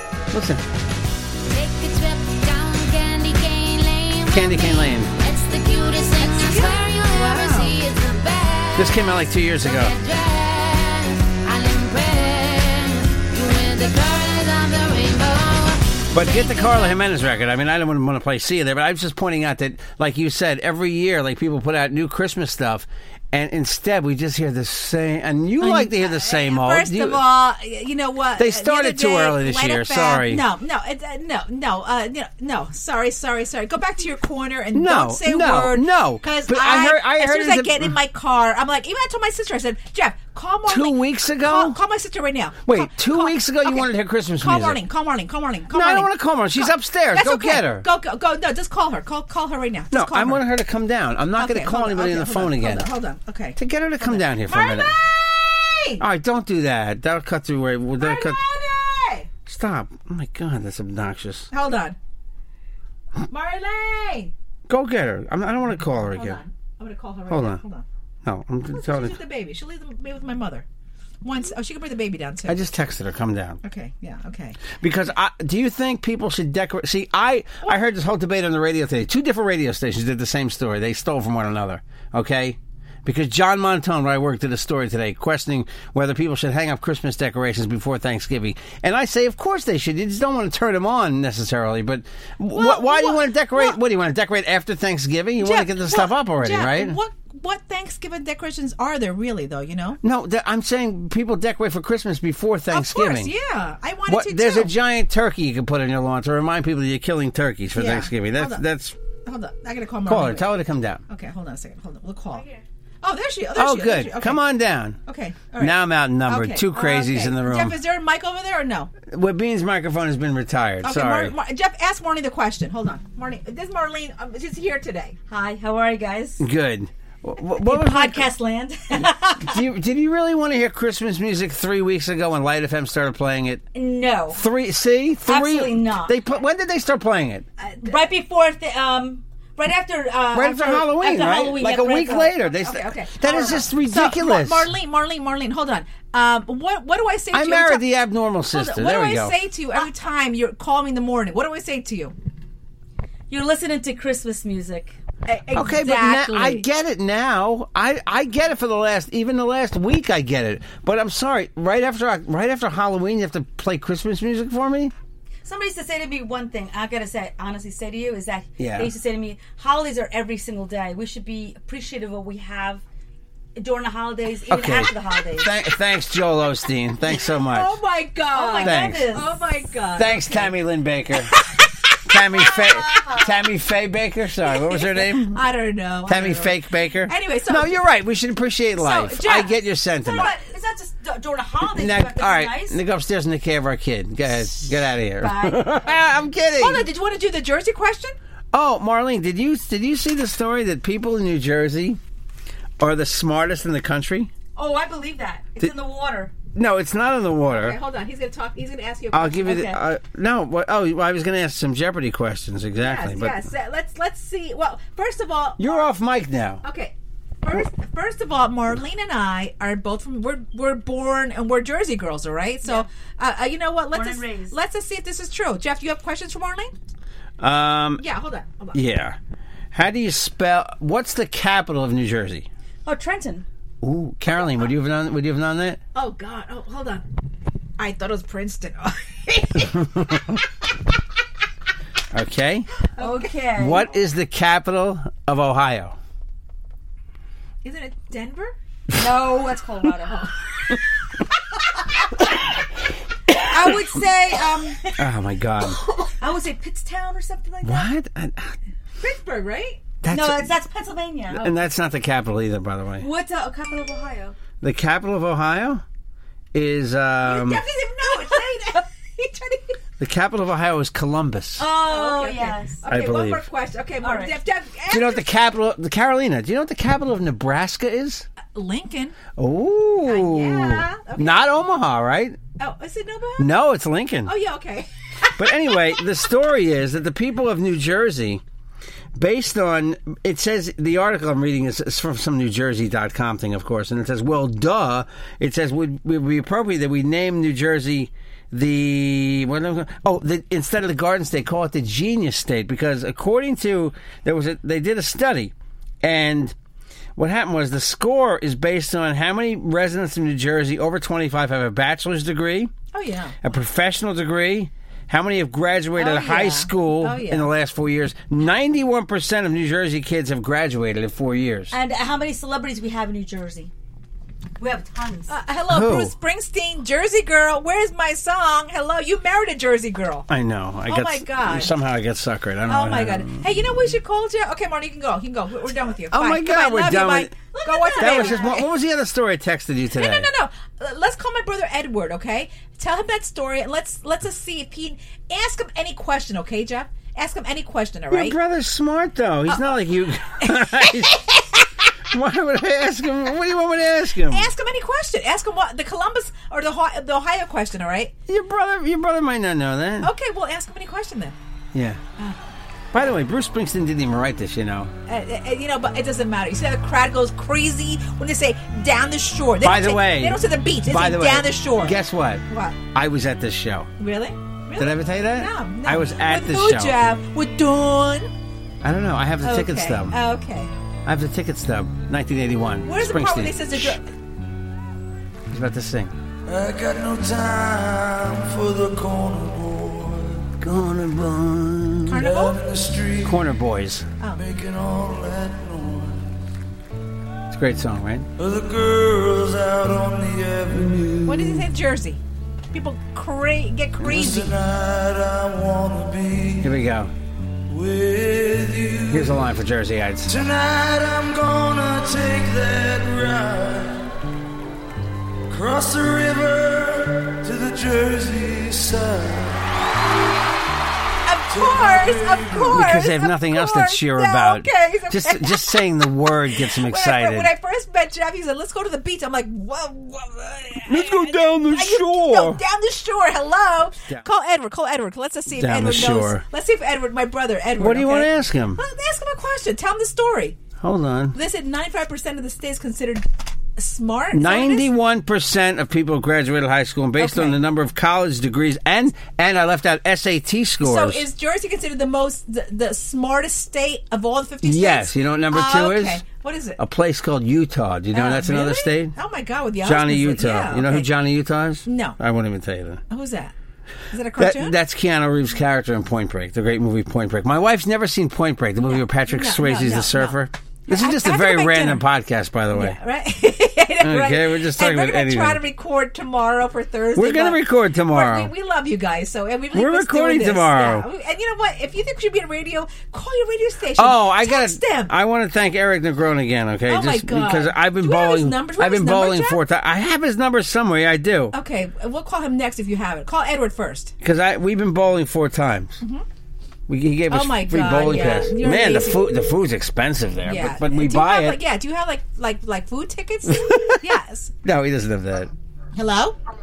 Listen, Take a trip down Candy Cane Lane. Candy Cane Lane. It's the cutest accessory you ever see. It's the best. This came out like two years ago. dress. I'll impress you with the colors of the rainbow. But get the Carla Jimenez record. I mean, I don't want to play Sia there, but I was just pointing out that, like you said, every year, like people put out new Christmas stuff, and instead we just hear the same. And you like to hear the same old. First You- of all, you know what? Uh, The They other started too day, early this Light year, FM sorry. No, no, it- uh, no, no, uh, no, no. Sorry, sorry, sorry. Go back to your corner and No, don't say no, a word. no. because But I, I heard- I as heard soon as I it's a- get in my car, I'm like, even I told my sister, I said, Jeff, call Marlene. Two weeks ago? Call, call my sister right now. Wait, Call- two call- weeks ago you okay. wanted her Christmas Call music. Marlene. Call Marlene. Call Marlene. Call No, I don't Marlene. wanna call Marlene. She's upstairs. That's Go okay. get her. Go, go, go. No, just call her. Call, call her right now. Just No, call I her. want her to come down. I'm not going Okay, to call hold on, anybody okay, on the hold phone on, again. Hold on, hold on. on. Okay. To get her to come down here for a minute. All right, don't do that. That'll cut through. Where, that'll cut. Stop. Oh my God, that's obnoxious. Hold on. Marlene! Go get her. I'm, I don't want to call her Hold again. on. I'm going to call her right Hold now. on. Hold on. No, I'm just She's telling with her. the baby. She'll leave the baby with my mother. Once. Oh, she can bring the baby down too. I just texted her. Come down. Okay. Yeah. Okay. Because I, do you think people should decorate? See, I I heard this whole debate on the radio today. Two different radio stations did the same story. They stole from one another. Okay. Because John Montone, where I work, did a story today questioning whether people should hang up Christmas decorations before Thanksgiving, and I say, of course they should. You just don't want to turn them on necessarily. But wh- why do you want to decorate? what do you want to decorate after Thanksgiving? You want to Jeff, get this what- stuff up already, Jeff, right? What What Thanksgiving decorations are there really though? You know. No, th- I'm saying people decorate for Christmas before Of course. Thanksgiving. Yeah. I wanted What, to. there's too. a giant turkey you can put on your lawn to remind people that you're killing turkeys for Yeah. Thanksgiving. Hold That's on. that's Hold on. I gotta call my call her. Tell her to come down. Okay. Hold on a second. Hold on. We'll call. Oh, there she. Oh, there Oh, she, is. There good. she- okay. Come on down. Okay. All right. Now I'm outnumbered. Okay. Two crazies Okay. in the room. Jeff, is there a mic over there or no? well, Bean's microphone has been retired. Okay, Sorry. Mar- Mar- Jeff, ask Marlene the question. Hold on, Marlene. This is Marlene. Um, she's here today. Hi, how are you guys? good. Wh- wh- What was Podcast land. Do you, did you really want to hear Christmas music three weeks ago when Light FM started playing it? no, Three. See, three. Absolutely not. They put, when did they start playing it? right before the um, right after uh, right after, Halloween, after right? Halloween, like yeah, a right week after- later. They okay, okay. That is just ridiculous. So, Mar- Marlene, Marlene, Marlene. Hold on. Um, what what do I say? I to married you the every abnormal ti- Hold sister. on. What there do we I go. say to you every time you're calling me in the morning? What do I say to you? You're listening to Christmas music. Okay, but now, I get it now. I, I get it for the last even the last week. I get it, but I'm sorry. Right after I- right after Halloween, you have to play Christmas music for me. Somebody used to say to me one thing. I gotta say, honestly, say to you is that Yeah. they used to say to me, holidays are every single day. We should be appreciative of what we have during the holidays, even Okay. after the holidays. Thank thanks, Joel Osteen. Thanks so much. my god! Oh my Thanks. goodness! Oh my god! thanks, Tammy Lynn Baker. Tammy Faye. Tammy Faye Baker. Sorry, what was her name? I don't know. I Tammy don't know. Fake Baker. Anyway, so- no, you're right. We should appreciate life. I Jeff, get your sentiment. But it's not just d- during the holidays. Now, you have to be all right, nice. now go upstairs and take care of our kid. Go ahead, get out of here. Bye. I'm kidding. Hold on. Did you want to do the Jersey question? Oh, Marlene, did you did you see the story that people in New Jersey are the smartest in the country? Oh, I believe that. It's Did- in the water. No, it's not in the water. Okay, hold on. He's gonna talk. He's gonna ask you. A I'll give you Okay. the uh, no. What, oh, well, I was going to ask some Jeopardy questions exactly, yes, but yes. Uh, Let's let's see. Well, first of all, you're off mic now. Okay. First, first of all, Marlene and I are both from we're we're born and we're Jersey girls, all right. So, uh, uh, you know what? Let's Born just, and raised. let's just see if this is true. Jeff, you have questions for Marlene? Um, Yeah, hold on. Hold on. yeah. How do you spell? What's the capital of New Jersey? Oh, Trenton. Ooh, Caroline, would you have known? Would you have known that? Oh God! Oh, hold on. I thought it was Princeton. Okay. Okay. What is the capital of Ohio? Isn't it Denver? No, that's Colorado. I would say um, Oh my God! I would say Pittstown or something like that. What? And, Pittsburgh, right? That's- no, that's, that's Pennsylvania. and that's not the capital either, by the way. What's uh, the capital of Ohio? The capital of Ohio is um, Jeff doesn't even know it. Say that. He tried to- the capital of Ohio is Columbus. Oh, okay, okay. yes. I Okay, one more believe. question. Okay, All Mar- right. Jeff, Jeff, Do you know what the capital, the Carolina? Do you know what the capital of Nebraska is? Lincoln. Ooh, yeah, okay. not Omaha, right? Oh, is it Nova? No, it's Lincoln. Oh yeah, okay. But anyway, the story is that the people of New Jersey, based on it says the article I'm reading is, is from some NewJersey.com thing, of course, and it says, well, duh, it says would would it be appropriate that we name New Jersey the what am I gonna- oh the, instead of the Garden State, call it the Genius State because according to there was a they did a study and. What happened was the score is based on how many residents of New Jersey over 25 have a bachelor's degree, Oh yeah. a professional degree. How many have graduated Oh, high yeah. school Oh, yeah. in the last four years? 91% of New Jersey kids have graduated in four years. And how many celebrities we have in New Jersey? We have tons. Uh, hello, Who? Bruce Springsteen, Jersey girl. Where's my song? Hello, you married a Jersey girl. I know. I Oh, got, my God. Somehow I got suckered. I don't Oh know. my god. Hey, you know what we should call you? Okay, Marnie, you can go. You can go. We're we're done with you. Oh Bye. my Goodbye. God, we're Love you. done Bye. with Go watch the That was baby. just one, what was the other story I texted you today? No, no, no, no. Uh, Let's call my brother Edward, okay? Tell him that story and let's let's just see if he ask him any question, okay, Jeff? Ask him any question, all Your right? Oh. brother's smart though. He's not like you. guys. Why would I ask him? What do you want me to ask him? Ask him any question. Ask him what the Columbus or the Ho- the Ohio question. All right. Your brother, your brother might not know that. Okay, well, ask him any question then. Yeah. Oh. By the way, Bruce Springsteen didn't even write this, you know. Uh, uh, you know, but it doesn't matter. You see how the crowd goes crazy when they say "down the shore." They by don't the say- way, they don't say the beach. They by say the way, "down the shore." Guess what? What? I was at this show. Really? Did I ever tell you that? No, no. I was at With this who, show. Jeff? With Dawn. I don't know. I have the okay. ticket stub. Okay. I have the ticket stub. 1981. Where's the Springsteen. part where they says the dr- He's about to sing. I got no time for the corner boy. Corner boy. Carnival? Down in the street. Corner Boys. Oh. Making all that noise. It's a great song, right? The girls out on the avenue. What did he say? Jersey. People cra- get crazy. I wanna be Here we go. with you. Here's a line for Jerseyites. Tonight I'm gonna take that ride. Cross the river to the Jersey side. Of course, of course. Because they have of nothing else to course. cheer Yeah, about. Okay. he's a- Just just saying the word gets them When I, fir- excited. when I first met Jeff, he said, "Let's go to the beach." I'm like, "Whoa, whoa Let's go down the go shore. down the shore." Hello, Down- call Edward. Call Edward. Let's just see if Down the Edward knows. shore. Let's see if Edward, my brother, Edward. What do you okay? want to ask him? Well, ask him a question. Tell him the story. Hold on. They said 95 percent of the states considered smart. Is that what it is? Ninety-one percent of people graduated high school, and based on the number of college degrees, and and I left out SAT So scores. is Jersey considered the most the, the smartest state of all the 50 states? yes, you know what number two Ah, okay. is? What is it? A place called Utah. Do you know Oh, that's another really? state? Oh my God, with the Johnny husbands, Utah. like, yeah, you know who okay. Johnny Utah is? No. I won't even tell you that. Who's that? Is that a That- cartoon? that's Keanu Reeves' character in Point Break, the great movie Point Break. My wife's never seen Point Break, the movie with Patrick no, Swayze's no, no. the surfer. This is just a I have to very make random podcast, by the way. right? okay, we're just talking and we're gonna about try anything. to record tomorrow for Thursday. We're gonna but record tomorrow. We, we love you guys, so and we really We're miss doing recording this. tomorrow. Yeah. We- And you know what? If you think we should be in radio, call your radio station. Oh, I got Text to. them. I want to thank Eric Negron again. Okay, Oh, just my God. because I've been Do we have his bowling. number? Do we have I've been his number, bowling Jeff? four times. I have his number somewhere. I do Okay, we'll call him next if you have it. Call Edward first. because I we've been bowling four times. We, he gave Mm-hmm. Oh us my free God, bowling yeah. pass. You're Man, the amazing. food the food's expensive there, Yeah, but, but we do buy you have, it. Like, yeah, do you have like like like food tickets? yes. No, he doesn't have that. Hello.